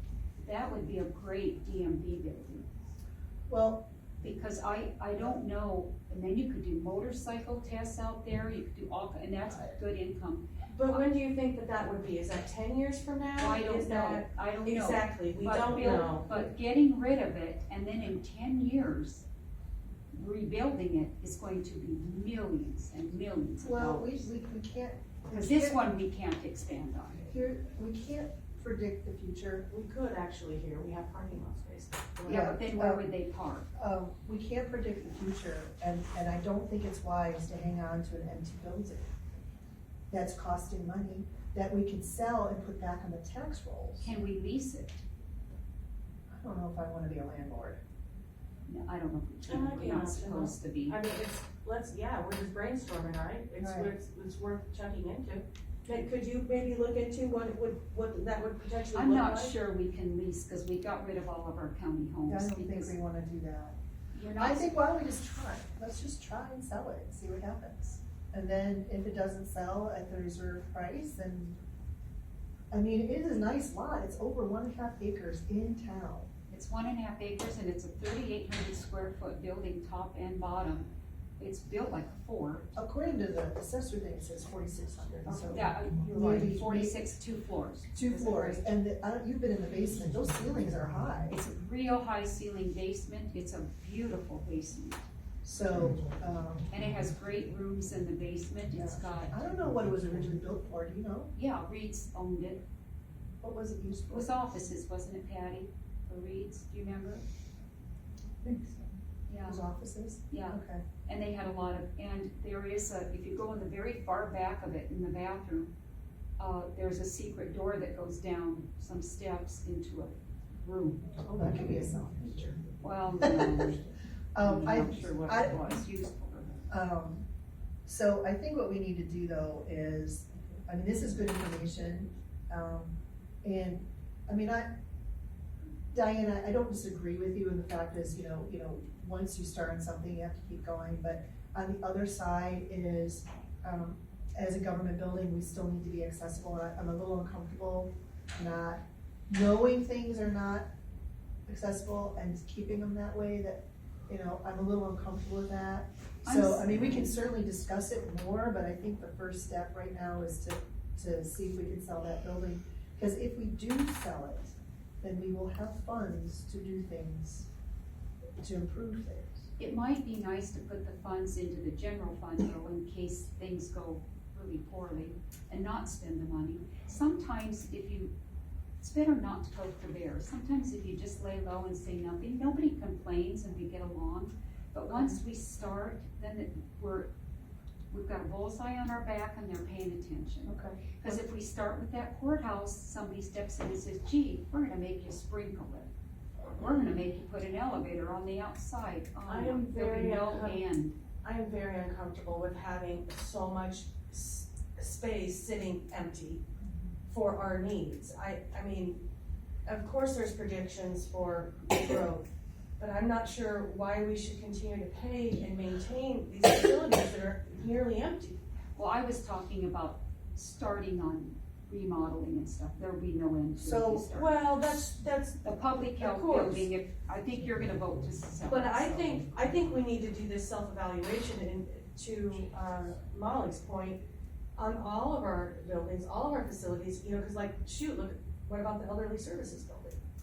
that would be a great DMV building. Well, Because I, I don't know, and then you could do motorcycle tests out there, you could do all, and that's good income. But when do you think that that would be? Is that ten years from now? I don't Is know, that- I don't know. Exactly, we But don't build- know. But getting rid of it and then in ten years, rebuilding it is going to be millions and millions of well, we, dollars. we, we can't. we Cause this can't- one we can't expand on. Here, we can't predict the future, We could actually here, we have parking lot space. Yeah, Yeah, but then where um, would they park? um, we can't predict the future, and, and I don't think it's wise to hang on to an empty building that's costing money, that we can sell and put back on the tax rolls. Can we lease it? I don't know if I wanna be a landlord. No, I don't know. if we That might can. be We're an not option, huh? supposed to be. I mean, it's, let's, yeah, we're just brainstorming, right? It's, Right. it's, it's worth checking into. Could, could you maybe look into what it would, what that would potentially I'm look not like? sure we can lease, cause we got rid of all of our county I homes don't think because we wanna do that. you're I not, think why don't we just try, let's just try and sell it, see what happens. And then if it doesn't sell at the reserve price, then, I mean, it is a nice lot, it's over one and a half acres in town. it's one and a half acres and it's a thirty-eight hundred square foot building, top and bottom. It's built like a fort. According to the assessor thing, it says forty-six hundred, so. Yeah, you're Maybe- right, forty-six, two floors. Two Is that floors, right? and the- I don't, you've been in the basement, those ceilings are high, It's a real high ceiling basement, it's a beautiful basement, so, um, and it has great rooms in the basement, it's got, I don't know what it was originally built for, do you know? yeah, Reed's owned it. What was it used It for? was offices, wasn't it Patty, for Reed's, do you remember? It Yeah, was offices? yeah, Okay, and they had a lot of, and there is a, if you go in the very far back of it in the bathroom, uh, there's a secret door that goes down some steps into a room. oh, that could be a self feature. Well, no, I'm Um, I, not sure what I, it was used for. Um, so I think what we need to do though is, I mean, this is good information, um, and, I mean, I, Diana, I don't disagree with you in the fact is, you know, you know, once you start on something, you have to keep going, but on the other side is, um, as a government building, we still need to be accessible, and I- I'm a little uncomfortable not knowing things are not accessible and keeping them that way, that, you know, I'm a little uncomfortable with that. I'm So, s- I mean, we can certainly discuss it more, but I think the first step right now is to, to see if we can sell that building. Because if we do sell it, then we will have funds to do things, to improve things. It might be nice to put the funds into the general fund though, in case things go really poorly and not spend the money. Sometimes if you, it's better not to poke the bear. Sometimes if you just lay low and say nothing, nobody complains and we get along. But once we start, then it- we're, we've got a bullseye on our back and they're paying attention. Okay. Cause if we start with that courthouse, somebody steps in and says, gee, we're gonna make you sprinkle it. We're gonna make you put an elevator on the outside. Oh, I am there'll be very no uncom- end. I am very uncomfortable with having so much s- space sitting empty for our needs. I, I mean, of course there's predictions for growth, but I'm not sure why we should continue to pay and maintain these facilities that are nearly empty. Well, I was talking about starting on remodeling and stuff. There'll be no end to it. if So, we start. Well, that's, that's, The public health Of course. building, if, I think you're gonna vote to sell it, but I so. think, I think we need to do this self-evaluation and to, uh, Molly's point, on all of our buildings, all of our facilities, you know, cause like, shoot, look, what about the elderly services building?